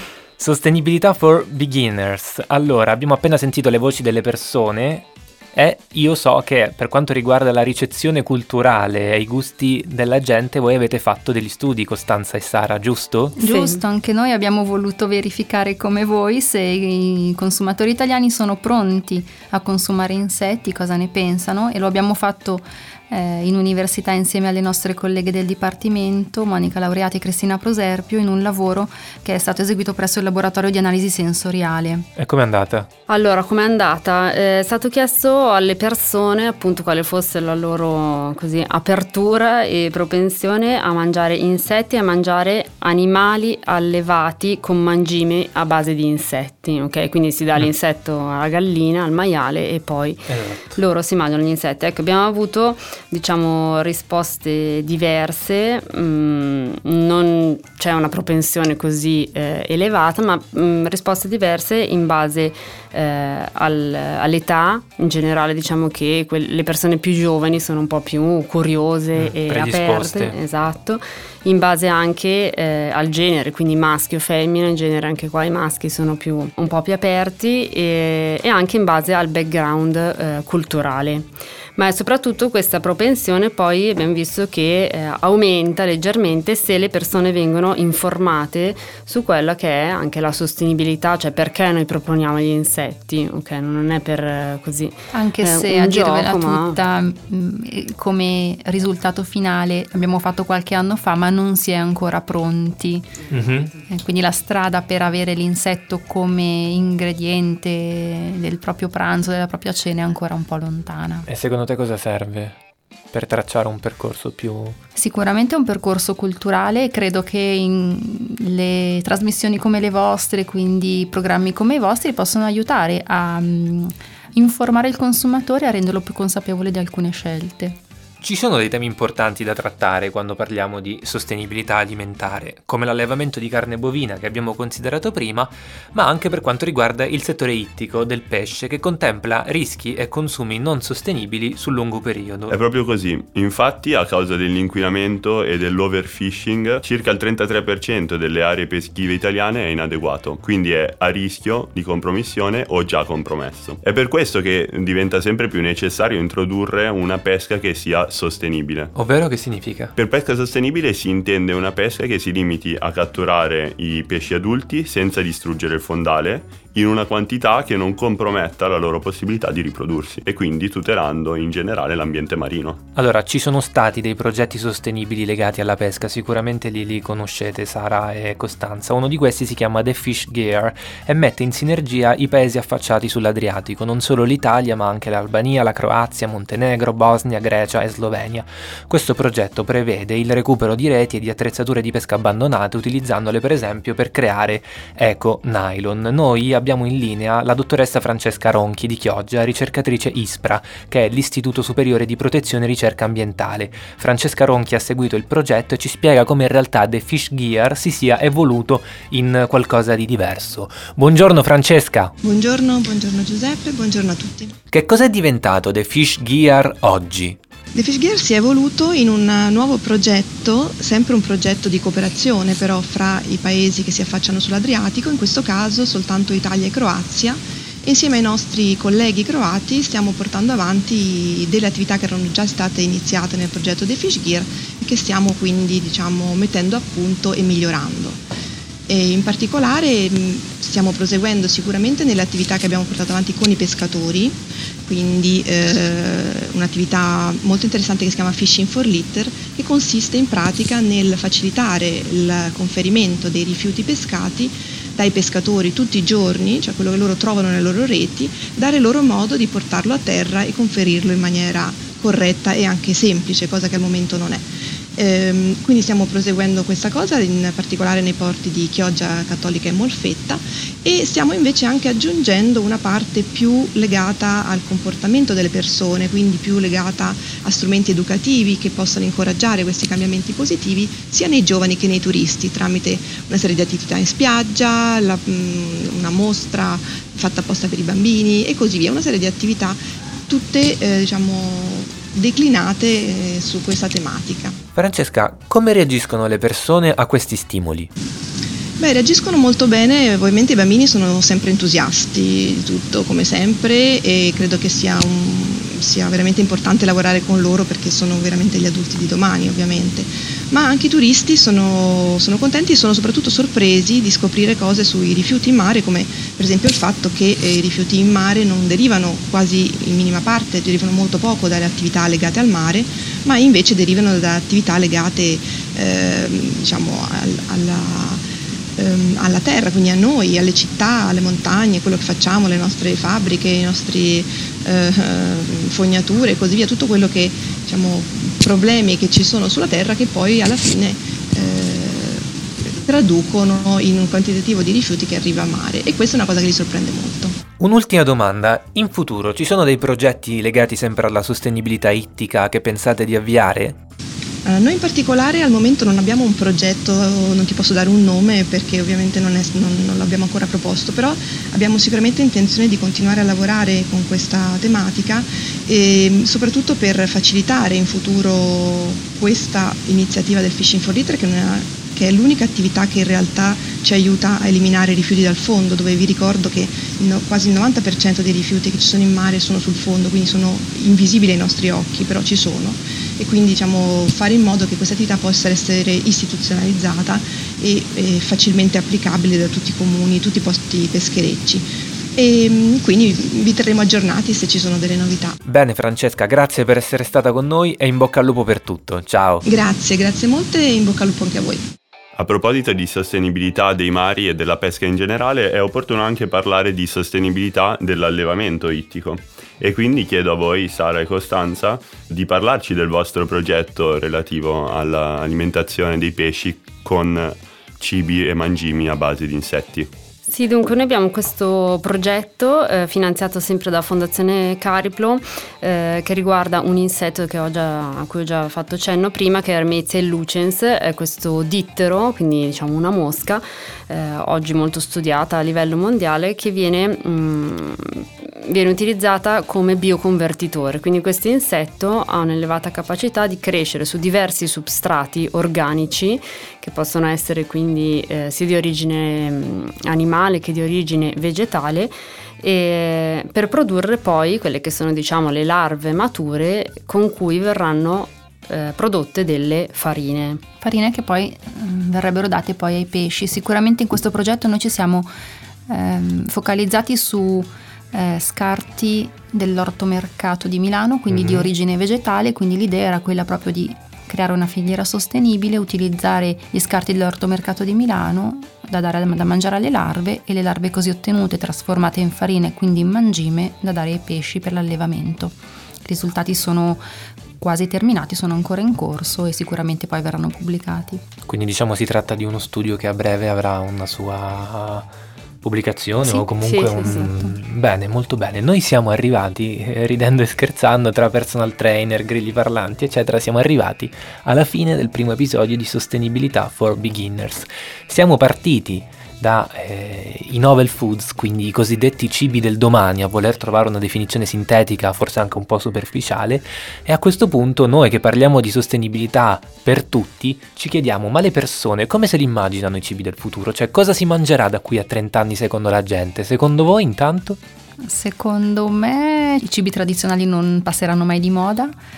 Sostenibilità for beginners. Allora, abbiamo appena sentito le voci delle persone e io so che per quanto riguarda la ricezione culturale e i gusti della gente, voi avete fatto degli studi, Costanza e Sara, giusto? Giusto, anche noi abbiamo voluto verificare come voi se i consumatori italiani sono pronti a consumare insetti, cosa ne pensano e lo abbiamo fatto eh, in università insieme alle nostre colleghe del Dipartimento, Monica Laureati e Cristina Proserpio, in un lavoro che è stato eseguito presso il laboratorio di analisi sensoriale. E com'è andata? Allora, com'è andata? Eh, è stato chiesto alle persone appunto quale fosse la loro così, apertura e propensione a mangiare insetti e a mangiare animali allevati con mangime a base di insetti, ok? Quindi si dà mm. l'insetto alla gallina, al maiale e poi esatto. loro si mangiano gli insetti. Ecco, abbiamo avuto diciamo risposte diverse, mm, non c'è una propensione così eh, elevata, ma mm, risposte diverse in base eh, al, all'età, in generale diciamo che que- le persone più giovani sono un po' più curiose mm, e aperte, esatto, in base anche eh, al genere, quindi maschio o femmina, in genere anche qua i maschi sono più, un po' più aperti e, e anche in base al background eh, culturale. Ma è soprattutto questa propensione poi abbiamo visto che eh, aumenta leggermente se le persone vengono informate su quella che è anche la sostenibilità, cioè perché noi proponiamo gli insetti, ok? Non è per eh, così. Anche eh, se a dirvela ma... tutta mm, come risultato finale abbiamo fatto qualche anno fa, ma non si è ancora pronti. Mm-hmm. quindi la strada per avere l'insetto come ingrediente del proprio pranzo, della propria cena è ancora un po' lontana. E secondo te cosa serve? Per tracciare un percorso più... Sicuramente è un percorso culturale e credo che in le trasmissioni come le vostre, quindi programmi come i vostri, possono aiutare a um, informare il consumatore e a renderlo più consapevole di alcune scelte. Ci sono dei temi importanti da trattare quando parliamo di sostenibilità alimentare, come l'allevamento di carne bovina che abbiamo considerato prima, ma anche per quanto riguarda il settore ittico del pesce che contempla rischi e consumi non sostenibili sul lungo periodo. È proprio così. Infatti, a causa dell'inquinamento e dell'overfishing, circa il 33% delle aree peschive italiane è inadeguato, quindi è a rischio di compromissione o già compromesso. È per questo che diventa sempre più necessario introdurre una pesca che sia sostenibile. Ovvero che significa? Per pesca sostenibile si intende una pesca che si limiti a catturare i pesci adulti senza distruggere il fondale in una quantità che non comprometta la loro possibilità di riprodursi e quindi tutelando in generale l'ambiente marino. Allora, ci sono stati dei progetti sostenibili legati alla pesca, sicuramente li, li conoscete Sara e Costanza. Uno di questi si chiama The Fish Gear e mette in sinergia i paesi affacciati sull'Adriatico, non solo l'Italia ma anche l'Albania, la Croazia, Montenegro, Bosnia, Grecia e Slovenia. Questo progetto prevede il recupero di reti e di attrezzature di pesca abbandonate utilizzandole per esempio per creare eco nylon. Noi abbiamo in linea la dottoressa Francesca Ronchi di Chioggia, ricercatrice ISPRA, che è l'Istituto Superiore di Protezione e Ricerca Ambientale. Francesca Ronchi ha seguito il progetto e ci spiega come in realtà The Fish Gear si sia evoluto in qualcosa di diverso. Buongiorno Francesca! Buongiorno, buongiorno Giuseppe, buongiorno a tutti. Che cos'è diventato The Fish Gear oggi? The Fish Gear si è evoluto in un nuovo progetto, sempre un progetto di cooperazione però fra i paesi che si affacciano sull'Adriatico, in questo caso soltanto Italia e Croazia. Insieme ai nostri colleghi croati stiamo portando avanti delle attività che erano già state iniziate nel progetto The Fish Gear e che stiamo quindi diciamo, mettendo a punto e migliorando. E in particolare stiamo proseguendo sicuramente nelle attività che abbiamo portato avanti con i pescatori, quindi eh, un'attività molto interessante che si chiama Fishing for Litter, che consiste in pratica nel facilitare il conferimento dei rifiuti pescati dai pescatori tutti i giorni, cioè quello che loro trovano nelle loro reti, dare loro modo di portarlo a terra e conferirlo in maniera corretta e anche semplice, cosa che al momento non è. Ehm, quindi stiamo proseguendo questa cosa, in particolare nei porti di Chioggia Cattolica e Molfetta e stiamo invece anche aggiungendo una parte più legata al comportamento delle persone, quindi più legata a strumenti educativi che possano incoraggiare questi cambiamenti positivi sia nei giovani che nei turisti tramite una serie di attività in spiaggia, la, una mostra fatta apposta per i bambini e così via, una serie di attività tutte eh, diciamo declinate eh, su questa tematica. Francesca, come reagiscono le persone a questi stimoli? Beh, reagiscono molto bene, ovviamente i bambini sono sempre entusiasti di tutto, come sempre, e credo che sia, un, sia, veramente importante lavorare con loro perché sono veramente gli adulti di domani, ovviamente. Ma anche i turisti sono, sono contenti e sono soprattutto sorpresi di scoprire cose sui rifiuti in mare, come per esempio il fatto che eh, i rifiuti in mare non derivano quasi in minima parte, derivano molto poco dalle attività legate al mare, ma invece derivano da attività legate eh, diciamo, al, alla ehm, alla terra, quindi a noi, alle città, alle montagne, quello che facciamo, le nostre fabbriche, le nostre eh, fognature e così via, tutto quello che diciamo problemi che ci sono sulla terra che poi alla fine eh, traducono in un quantitativo di rifiuti che arriva a mare e questa è una cosa che li sorprende molto. Un'ultima domanda, in futuro ci sono dei progetti legati sempre alla sostenibilità ittica che pensate di avviare? Uh, noi in particolare al momento non abbiamo un progetto, non ti posso dare un nome perché ovviamente non, è, non, non, l'abbiamo ancora proposto, però abbiamo sicuramente intenzione di continuare a lavorare con questa tematica e soprattutto per facilitare in futuro questa iniziativa del Fishing for Litter che, che è l'unica attività che in realtà ci aiuta a eliminare i rifiuti dal fondo, dove vi ricordo che quasi il 90% dei rifiuti che ci sono in mare sono sul fondo, quindi sono invisibili ai nostri occhi, però ci sono e quindi diciamo, fare in modo che questa attività possa essere istituzionalizzata e, e facilmente applicabile da tutti i comuni, tutti i posti pescherecci e mm, quindi vi terremo aggiornati se ci sono delle novità. Bene Francesca, grazie per essere stata con noi e in bocca al lupo per tutto. Ciao. Grazie, grazie molte e in bocca al lupo anche a voi. A proposito di sostenibilità dei mari e della pesca in generale, è opportuno anche parlare di sostenibilità dell'allevamento ittico. E quindi chiedo a voi, Sara e Costanza, di parlarci del vostro progetto relativo all'alimentazione dei pesci con cibi e mangimi a base di insetti. Sì, dunque noi abbiamo questo progetto eh, finanziato sempre da Fondazione Cariplo eh, che riguarda un insetto già, a cui ho già fatto cenno prima che è Hermetia lucens, è questo dittero, quindi diciamo una mosca, eh, oggi molto studiata a livello mondiale che viene mh, mm, viene utilizzata come bioconvertitore, quindi questo insetto ha un'elevata capacità di crescere su diversi substrati organici che possono essere quindi eh, sia di origine mm, animale che di origine vegetale per produrre poi quelle che sono diciamo le larve mature con cui verranno eh, prodotte delle farine. Farine che poi mh, mm, verrebbero date poi ai pesci. Sicuramente in questo progetto noi ci siamo ehm, focalizzati su eh, scarti dell'ortomercato di Milano, quindi mm-hmm. di mhm. origine vegetale, quindi l'idea era quella proprio di creare una filiera sostenibile, utilizzare gli scarti dell'ortomercato di Milano da dare da mangiare alle larve e le larve così ottenute trasformate in farina e quindi in mangime da dare ai pesci per l'allevamento. I risultati sono quasi terminati, sono ancora in corso e sicuramente poi verranno pubblicati. Quindi diciamo si tratta di uno studio che a breve avrà una sua pubblicazione sì, o comunque sì, un... sì, esatto. bene molto bene noi siamo arrivati eh, ridendo e scherzando tra personal trainer grilli parlanti eccetera siamo arrivati alla fine del primo episodio di sostenibilità for beginners siamo partiti dai eh, novel foods, quindi i cosiddetti cibi del domani, a voler trovare una definizione sintetica, forse anche un po' superficiale, e a questo punto noi che parliamo di sostenibilità per tutti, ci chiediamo, ma le persone come se li immaginano i cibi del futuro? Cioè cosa si mangerà da qui a 30 anni secondo la gente? Secondo voi intanto? Secondo me i cibi tradizionali non passeranno mai di moda